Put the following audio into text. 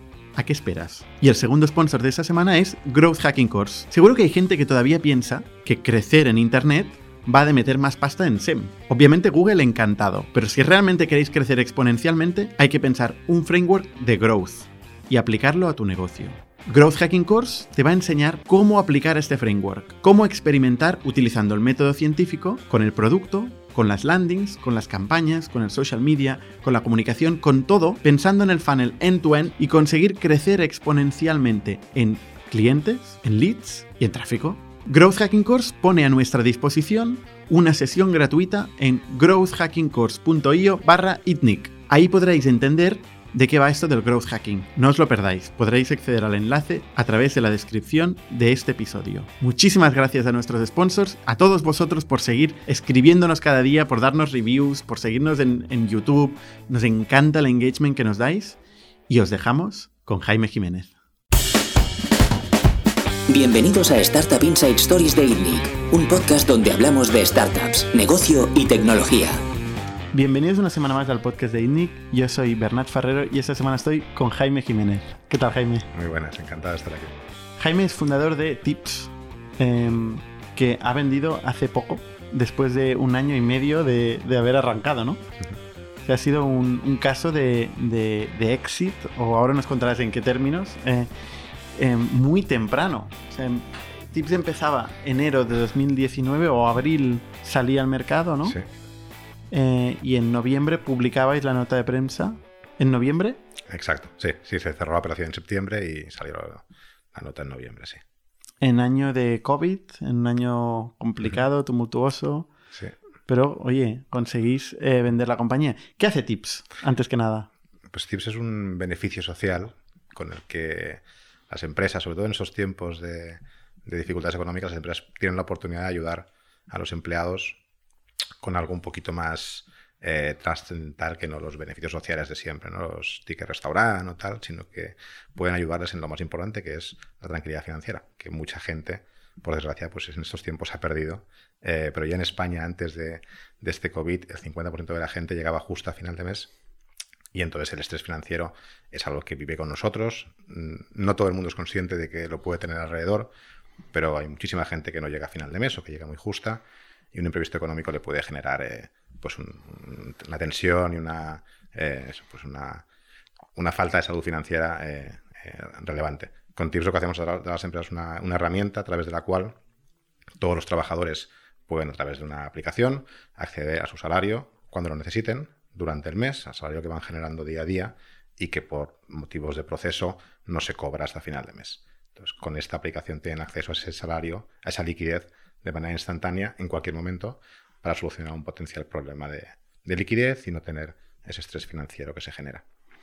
¿A qué esperas? Y el segundo sponsor de esta semana es Growth Hacking Course. Seguro que hay gente que todavía piensa que crecer en Internet va de meter más pasta en SEM. Obviamente Google encantado, pero si realmente queréis crecer exponencialmente, hay que pensar un framework de growth y aplicarlo a tu negocio. Growth Hacking Course te va a enseñar cómo aplicar este framework, cómo experimentar utilizando el método científico con el producto, con las landings, con las campañas, con el social media, con la comunicación, con todo, pensando en el funnel end-to-end y conseguir crecer exponencialmente en clientes, en leads y en tráfico. Growth Hacking Course pone a nuestra disposición una sesión gratuita en growthhackingcourse.io barra itnic. Ahí podréis entender de qué va esto del growth hacking. No os lo perdáis, podréis acceder al enlace a través de la descripción de este episodio. Muchísimas gracias a nuestros sponsors, a todos vosotros por seguir escribiéndonos cada día, por darnos reviews, por seguirnos en, en YouTube. Nos encanta el engagement que nos dais y os dejamos con Jaime Jiménez. Bienvenidos a Startup Inside Stories de INNIC, un podcast donde hablamos de startups, negocio y tecnología. Bienvenidos una semana más al podcast de INNIC. Yo soy Bernat Ferrero y esta semana estoy con Jaime Jiménez. ¿Qué tal, Jaime? Muy buenas, encantado de estar aquí. Jaime es fundador de Tips, em, que ha vendido hace poco, después de un año y medio de, de haber arrancado, ¿no? Ha sido un, un caso de, de, de, exit, o ahora nos contarás en qué términos, eh, eh, muy temprano. O sea, Tips empezaba enero de 2019 o abril salía al mercado, ¿no? Sí. Eh, y en noviembre publicabais la nota de prensa. ¿En noviembre? Exacto, sí, sí, se cerró la operación en septiembre y salió la nota en noviembre, sí. En año de COVID, en un año complicado, tumultuoso. Sí. Pero, oye, conseguís eh, vender la compañía. ¿Qué hace Tips, antes que nada? Pues Tips es un beneficio social con el que las empresas, sobre todo en esos tiempos de, de dificultades económicas, las empresas tienen la oportunidad de ayudar a los empleados con algo un poquito más eh, trascendental que no los beneficios sociales de siempre, no los tickets restaurant o tal, sino que pueden ayudarles en lo más importante, que es la tranquilidad financiera, que mucha gente, por desgracia, pues en estos tiempos ha perdido. Eh, pero ya en España, antes de, de este COVID, el 50% de la gente llegaba justo a final de mes y entonces el estrés financiero es algo que vive con nosotros. No todo el mundo es consciente de que lo puede tener alrededor, pero hay muchísima gente que no llega a final de mes o que llega muy justa y un imprevisto económico le puede generar eh, pues un, una tensión y una, eh, pues una, una, falta de salud financiera eh, relevante. Con Tips lo que hacemos a las empresas una, una, herramienta a través de la cual todos los trabajadores pueden a través de una aplicación acceder a su salario cuando lo necesiten durante el mes, al salario que van generando día a día y que por motivos de proceso no se cobra hasta final de mes. Entonces, con esta aplicación tienen acceso a ese salario, a esa liquidez de manera instantánea en cualquier momento para solucionar un potencial problema de, de liquidez y no tener ese estrés financiero que se genera.